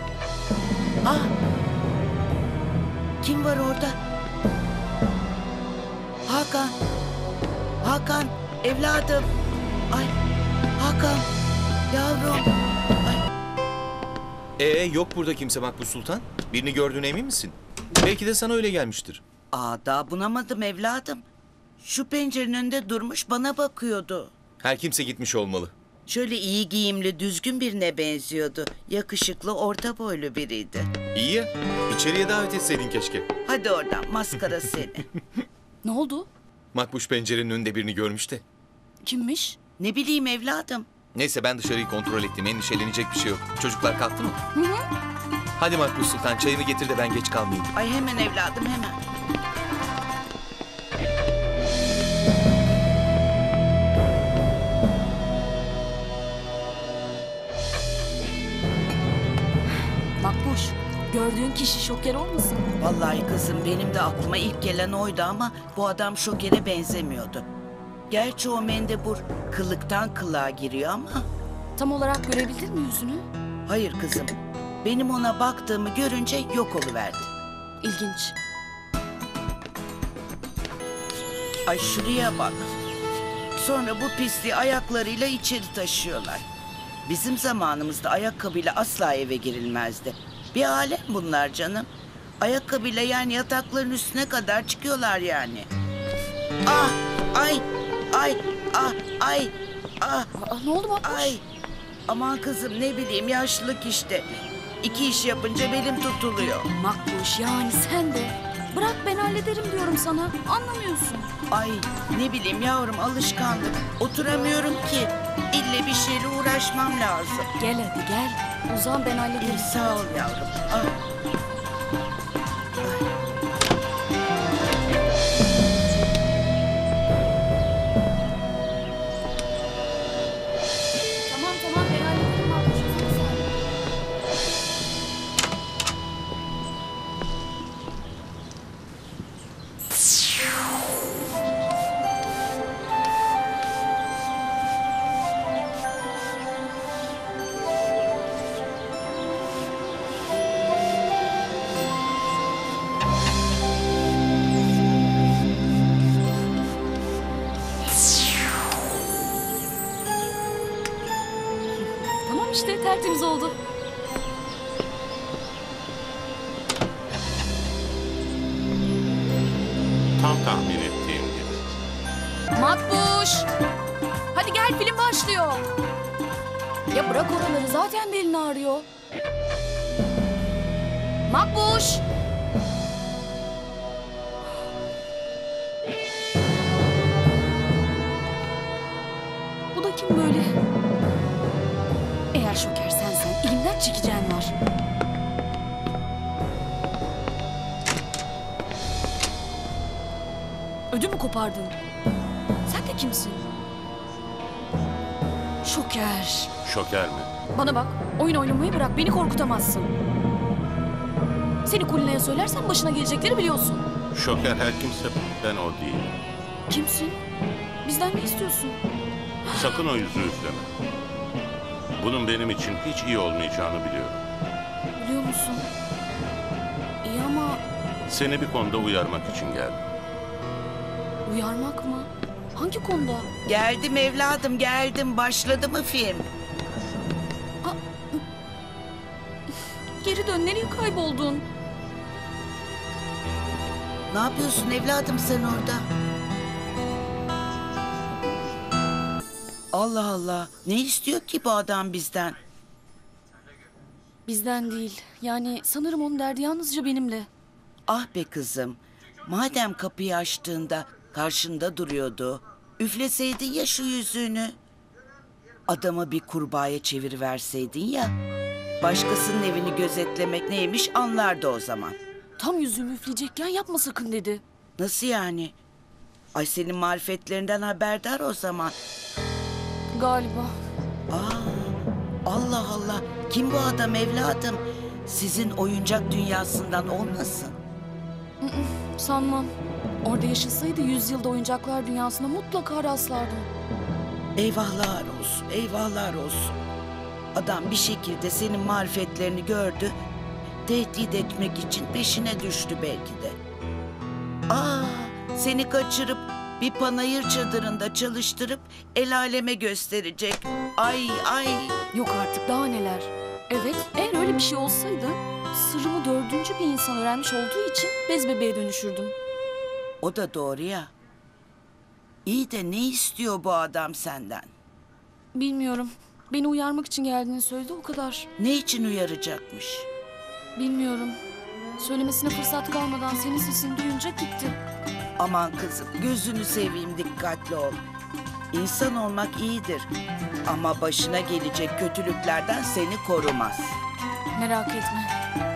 Ah! Kim var orada? Hakan. Hakan, evladım. Ay, Hakan. Yavrum. Ee yok burada kimse Makbul Sultan. Birini gördüğüne emin misin? Belki de sana öyle gelmiştir. aa, daha bunamadım evladım. Şu pencerenin önünde durmuş bana bakıyordu. Her kimse gitmiş olmalı. Şöyle iyi giyimli, düzgün birine benziyordu. Yakışıklı, orta boylu biriydi. İyi ya. içeriye davet etseydin keşke. Hadi oradan maskara seni. Ne oldu? Makbuş pencerenin önünde birini görmüş de. Kimmiş? ne bileyim evladım. Neyse ben dışarıyı kontrol ettim. Endişelenecek bir şey yok. Çocuklar kalktı mı? Hı hı. Hadi Makbuş Sultan çayını getir de ben geç kalmayayım. Ay hemen evladım hemen. Gördüğün kişi şoker olmasın? Vallahi kızım benim de aklıma ilk gelen oydu ama bu adam şokere benzemiyordu. Gerçi o mendebur kılıktan kılığa giriyor ama... Tam olarak görebildin mi yüzünü? Hayır kızım. Benim ona baktığımı görünce yok oluverdi. İlginç. Ay şuraya bak. Sonra bu pisliği ayaklarıyla içeri taşıyorlar. Bizim zamanımızda ayakkabıyla asla eve girilmezdi. Bir alem bunlar canım. Ayakkabıyla yani yatakların üstüne kadar çıkıyorlar yani. Ah! Ay! Ay! Ah! Ay! Ah! Aa, ne oldu Makbuş? Ay! Aman kızım ne bileyim yaşlılık işte. İki iş yapınca belim tutuluyor. Makbuş yani sen de. Bırak ben hallederim diyorum sana. Anlamıyorsun. Ay ne bileyim yavrum alışkanlık. Oturamıyorum ki. İlle bir şeyle uğraşmam lazım. Gel hadi gel. Uzan ben hallederim. İyi sağ ol yavrum. Ah. Tertemiz oldu. Tam tahmin ettiğim gibi. Makbuş! Hadi gel film başlıyor. Ya bırak oraları zaten belin ağrıyor. Makbuş! Bu da kim böyle? Eğer şoker sensen elimden çekeceğin var. Ödümü kopardın. Sen de kimsin? Şoker. Şoker mi? Bana bak, oyun oynamayı bırak, beni korkutamazsın. Seni Kulina'ya söylersen başına gelecekleri biliyorsun. Şoker her kimse ben o değilim. Kimsin? Bizden ne istiyorsun? Sakın o yüzü üfleme. Bunun benim için hiç iyi olmayacağını biliyorum. Biliyor musun? İyi ama Seni bir konuda uyarmak için geldim. uyarmak mı? Hangi konuda? Geldim evladım geldim. Başladı mı film? Geri dön, nereye kayboldun? Ne yapıyorsun evladım sen orada? Allah Allah. Ne istiyor ki bu adam bizden? Bizden değil. Yani sanırım onun derdi yalnızca benimle. Ah be kızım. Madem kapıyı açtığında karşında duruyordu. Üfleseydin ya şu yüzüğünü. Adamı bir kurbağaya çeviriverseydin ya. Başkasının evini gözetlemek neymiş anlardı o zaman. Tam yüzümü üfleyecekken yapma sakın dedi. Nasıl yani? Ay senin marifetlerinden haberdar o zaman. Galiba. Aa, Allah Allah. Kim bu adam evladım? Sizin oyuncak dünyasından olmasın? Sanmam. Orada yaşasaydı yüzyılda oyuncaklar dünyasına mutlaka rastlardım. Eyvahlar olsun, eyvahlar olsun. Adam bir şekilde senin marifetlerini gördü. Tehdit etmek için peşine düştü belki de. Aa, seni kaçırıp bir panayır çadırında çalıştırıp el aleme gösterecek. Ay ay. Yok artık daha neler. Evet eğer öyle bir şey olsaydı sırrımı dördüncü bir insan öğrenmiş olduğu için bez bebeğe dönüşürdüm. O da doğru ya. İyi de ne istiyor bu adam senden? Bilmiyorum. Beni uyarmak için geldiğini söyledi o kadar. Ne için uyaracakmış? Bilmiyorum. Söylemesine fırsat kalmadan senin sesini duyunca gitti. Aman kızım gözünü seveyim dikkatli ol. İnsan olmak iyidir ama başına gelecek kötülüklerden seni korumaz. Merak etme.